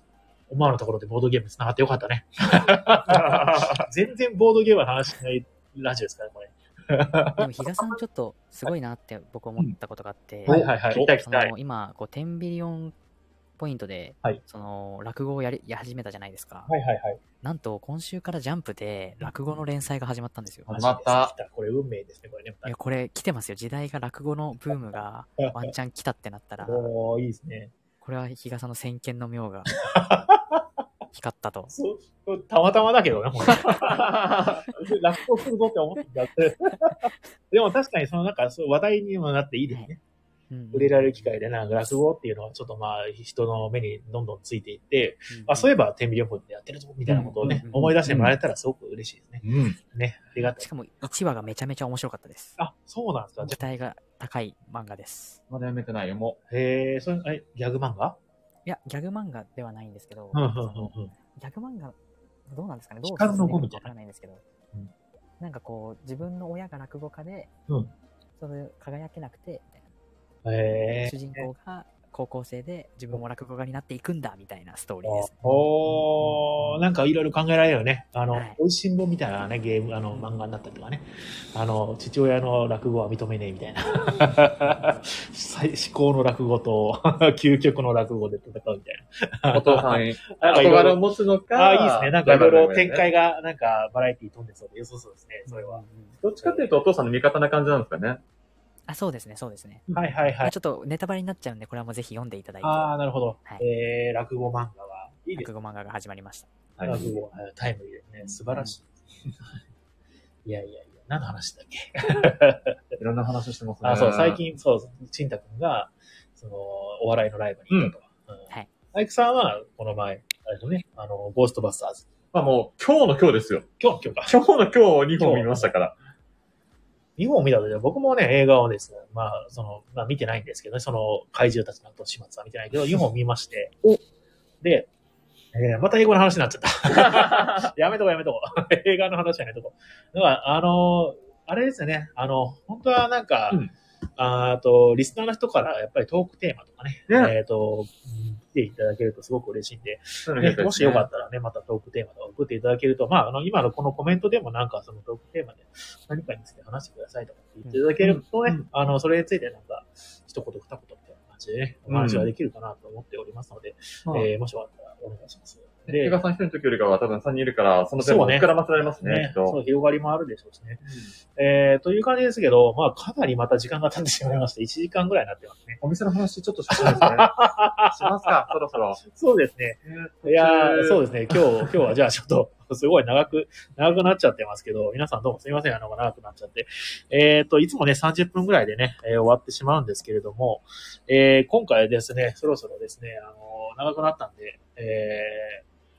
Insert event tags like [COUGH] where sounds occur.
思わぬところでボードゲーム繋がってよかったね。 [LAUGHS] 全然ボードゲームの話しないラジオですからね、これ。でも、比嘉さん、ちょっとすごいなって僕思ったことがあって、はいはいはい。聞きたい聞そきたいの。今、こう10ビリオンポイントで、はいその落語をやりやり始めたじゃないですか。はいはいはい。なんと、今週からジャンプで落語の連載が始まったんですよ。始まった。これ運命ですね、これね。いや、これ来てますよ。時代が落語のブームがワンチャン来たってなったら、こおー、いいですね。れは比嘉さんの先見 [LAUGHS] の妙が光ったと。そう、たまたまだけどね、もう落語するぞって思ってたって。 [LAUGHS] でも確かにそのなんかそう話題にもなっていいですね。うん触れられる機会でなんか落語っていうのはちょっとまあ人の目にどんどんついていって、あそういえば天秤旅行でやってるぞみたいなことをねうん、うん思い出してもらえたらすごく嬉しいですね。うん。ね、ありがたしい。かも1話がめちゃめちゃ面白かったです。あ、そうなんですか。じ期ゃ待が高い漫画です。まだやめてないよ、も、あへえ、それ、え、ギャグ漫画いや、ギャグ漫画ではないんですけど、うんうんそのうんうん。ギャグ漫画、どうなんですかねどう光の碁みみたいたなわからないんですけど、うんなんかこう、自分の親が落語家で、うんその輝けなくて、みたいなへえ主。人公が高校生で自分も落語家になっていくんだ、みたいなストーリーです。おー、なんかいろいろ考えられるよね。あの、はい美味しんぼみたいなね、ゲーム、あの、漫画になったりとかね。あの、父親の落語は認めねえみたい [LAUGHS] な。最至高の落語と、 [LAUGHS] 究極の落語で戦うみたいうな。お父さんになんかいろいろ憧れを持つのか。ああ、いいですね。なんかいろいろ展。開が、なんかバラエティ飛んでそうで良さそうですね、それは。どっちかっていうとお父さんの味方な感じなんですかね。あ、そうですね、そうですね。はいはいはい。ちょっとネタバレになっちゃうんで、これはもうぜひ読んでいただいて、ああ、なるほど。はいえー、落語漫画は、いいです落語漫画が始まりました。はい。落語、あタイムリーですね。素晴らしい。い [LAUGHS] やいやいや、何の話だっけいろんな話してますね。あ、そう、最。近、そう、ちんたくんが、その、お笑いのライブに行ったと。うんはい。アイクさんは、この前、あれとね、あの、ゴーストバスターズ。まあもう、今日の今日ですよ。今日、今日か。今日の今日2本見ましたから。日本を見たときは、僕もね、映画をですね、まあ、その、まあ見てないんですけどね、その怪獣たちの後始末は見てないけど、日本を見まして、で、えーまた英語の話になっちゃった。やめとこうやめとこう。 [LAUGHS] 映画の話はやめとこう。だから、あのーあれですよね、あの、本当はなんか、うんあーと、リスナーの人から、やっぱりトークテーマとかね、ねえっ、と、うん来ていただけるとすごく嬉しいんで、そういうの見ねたいですねもしよかったらね、またトークテーマとか送っていただけると、まあ、あの、今のこのコメントでもなんかそのトークテーマで何かについて話してくださいとかって言っていただけるとね、うんうんあの、それについてなんか、一言二言みたいな感じでね、お話ができるかなと思っておりますので、まあえーもしよかったらお願いします。比嘉さん一人の時よりかは多分3人いるから、その点そうもね膨らませられますね、きねっ、そう、と。広がりもあるでしょうしね。えー、という感じですけど、まあ、かなりまた時間が経ってしまいまして、1時間ぐらいになってますね。お店の話ちょっ [LAUGHS] としますね。しますか、そろそろ。そうですね。いやーそううですね。今日、今日はじゃあちょっと、すごい長く、長くなっちゃってますけど、皆さんどうもすいません。あの、長くなっちゃって。えっ、と、いつもね、30分ぐらいでね、えー終わってしまうんですけれども、えー今回ですね、そろそろですね、あの長くなったんで、えー